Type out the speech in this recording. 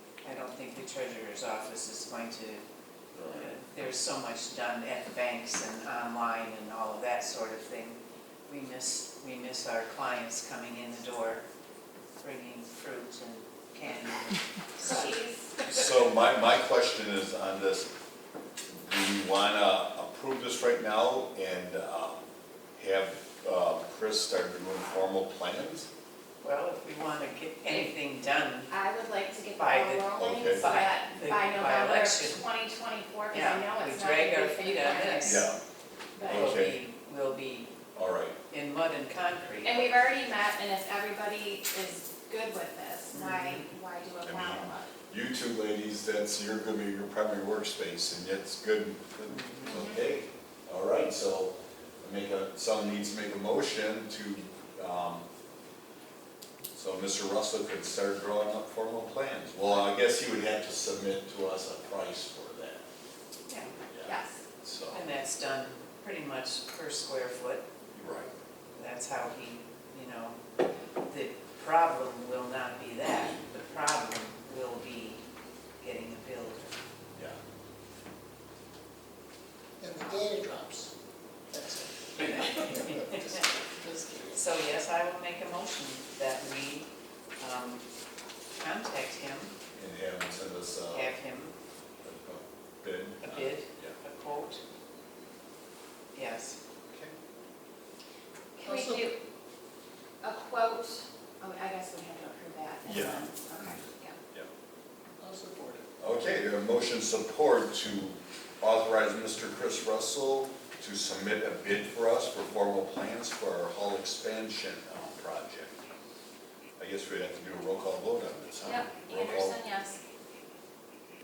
I don't think the treasurer's office is going to, uh, Yeah, right. there's so much done at the banks and online and all of that sort of thing. We miss, we miss our clients coming in the door, bringing fruit and candy. She's, So my, my question is on this, do you wanna approve this right now and, um, have, uh, Chris start doing formal plans? Well, if we want to get anything done, I would like to get the By the- ball rolling, Okay. so that By the- by by November election. twenty twenty-four, because I know yeah, we it's not gonna drag our be feet on finished. this. Yeah, But- We'll Okay. be, we'll be all right, in mud and concrete. And we've already met, and if everybody is good with this, why, why do I a mean, follow-up? you two ladies, that's, you're gonna be your primary workspace, and it's good, okay, all right, so, make a, someone needs to make a motion to, um, so Mr. Russell could start drawing up formal plans, well, I guess he would have to submit to us a price for that. Yeah. Yes. So, And that's done pretty much per square foot. right. That's how he, you know, the problem will not be that. The problem will be getting a builder. Yeah. and the data drops. That's it. Just kidding. So yes, I will make a motion that we um, contact him, And have him send us uh, have him a bid. a bid, Yeah. a quote. Yes. Can we Also- do a quote, oh, I guess we have to approve that. and Yeah. Uh, then- Okay, yeah. I'll support it. Okay, we have a motion support to authorize Mr. Chris Russell to submit a bid for us for formal plans for our hall expansion uh, project. I guess we'd have to do a roll call vote on this, huh? Yep, Roll call. Anderson, yes.